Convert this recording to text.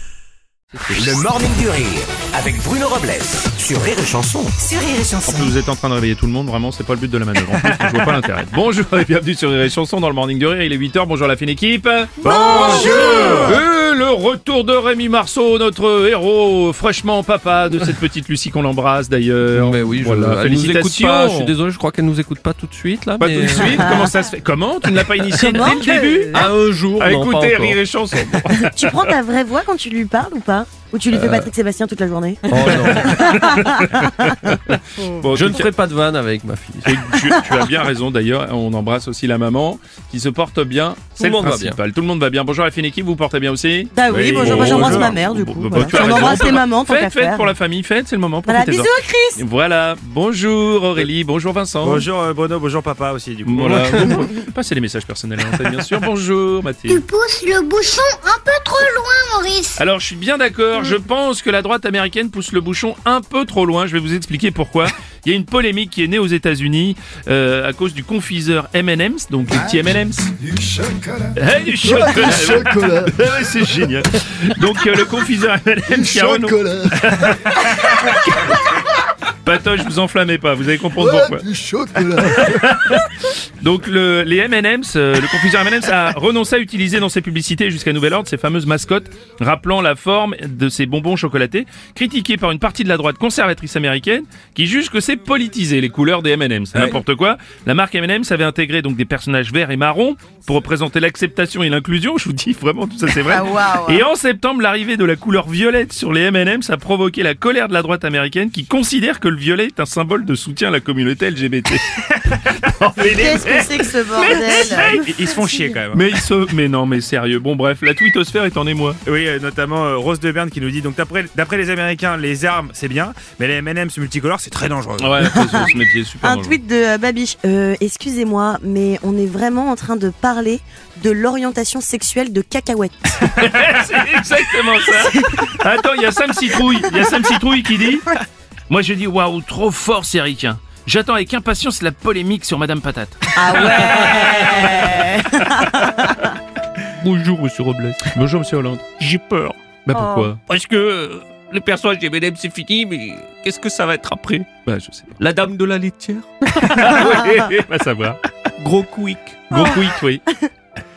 Le Morning du Rire avec Bruno Robles sur Rire et Chanson. En plus, vous êtes en train de réveiller tout le monde, vraiment, c'est pas le but de la manœuvre. En plus, je vois pas l'intérêt. Bonjour et bienvenue sur Rire et Chanson dans le Morning de Rire. Il est 8h, bonjour la fine équipe. Bonjour Et le retour de Rémi Marceau, notre héros fraîchement papa de cette petite Lucie qu'on l'embrasse d'ailleurs. Mais oui, je, Voilà, elle nous écoute félicitations. pas. Je suis désolé, je crois qu'elle nous écoute pas tout de suite là. Pas mais- tout de suite, comment ça se fait Comment Tu ne l'as pas initié dès le début À un jour. à non, pas écouter encore. Rire et Chanson. Tu prends ta vraie voix quand tu lui parles ou pas Ou tu lui Euh, fais Patrick Sébastien toute la journée Ah Oh, non. Bon, en Je tout ne ferai pas de vanne avec ma fille. Et tu, tu as bien raison d'ailleurs, on embrasse aussi la maman qui se porte bien, c'est le le monde va principal. Tout le monde va bien. Bonjour la fine équipe, vous vous portez bien aussi Bah oui, bonjour, moi, j'embrasse ma mère, du Bon, coup, bah, voilà. tu as On raison. embrasse les mamans, tant qu'à Faites, faites faire. pour la famille, faites, c'est le moment. Voilà, profitez-en. bisous Chris Voilà, bonjour Aurélie, bonjour Vincent. Bonjour euh, Bruno, bonjour papa aussi du coup. Voilà, bon, passez les messages personnels à l'antenne, bien sûr. Bonjour Tu Mathilde. pousses le bouchon un peu trop loin, Maurice. Alors je suis bien d'accord, je pense que la droite américaine pousse le bouchon un peu trop loin, je vais vous expliquer pourquoi. Il y a une polémique qui est née aux États-Unis euh, à cause du confiseur M&M's, donc les petits M&M's. Du chocolat. Eh, du chocolat. Du chocolat. Ah ouais, c'est génial. Donc euh, le confiseur M&M Du qui a renommé- chocolat. Patoche, Bah, vous enflammez pas, vous allez comprendre pourquoi. Ouais, du chocolat. Donc le, les M&M's, euh, le confiseur M&M's a renoncé à utiliser dans ses publicités jusqu'à nouvel ordre ces fameuses mascottes rappelant la forme de ces bonbons chocolatés, critiqués par une partie de la droite conservatrice américaine qui juge que c'est politisé les couleurs des M&M's, c'est n'importe quoi. La marque M&M's avait intégré donc des personnages verts et marrons pour représenter l'acceptation et l'inclusion. Je vous dis vraiment tout ça c'est Ah, vrai. Et en septembre, l'arrivée de la couleur violette sur les M&M's a provoqué la colère de la droite américaine qui considère que le violet est un symbole de soutien à la communauté LGBT. Non, mais les Qu'est-ce que c'est que ce bordel mecs- Ils, ils se font chier quand même. Mais ils se... Mais non, mais sérieux. Bon, bref, la twittosphère est en émoi. Oui, euh, notamment euh, Rose de Berne qui nous dit donc d'après d'après les Américains, les armes c'est bien, mais les M&M's multicolores c'est très dangereux. Ouais, faut se méfier, super Un dangereux. tweet de euh, Babiche. Euh, Excusez-moi, mais on est vraiment en train de parler de l'orientation sexuelle de cacahuètes. C'est exactement ça. Attends, il y a Sam Citrouille. Il y a Sam Citrouille qui dit Moi, je dis waouh, trop fort, ces ricains. J'attends avec impatience la polémique sur Madame Patate. Ah ouais Bonjour, monsieur Robles. Bonjour, monsieur Hollande. J'ai peur. Bah pourquoi Parce que euh, le personnage des Madame c'est fini, mais qu'est-ce que ça va être après Bah, je sais pas. La dame de la laitière Oui, va savoir. Gros quick. Oh. Gros quick, oui.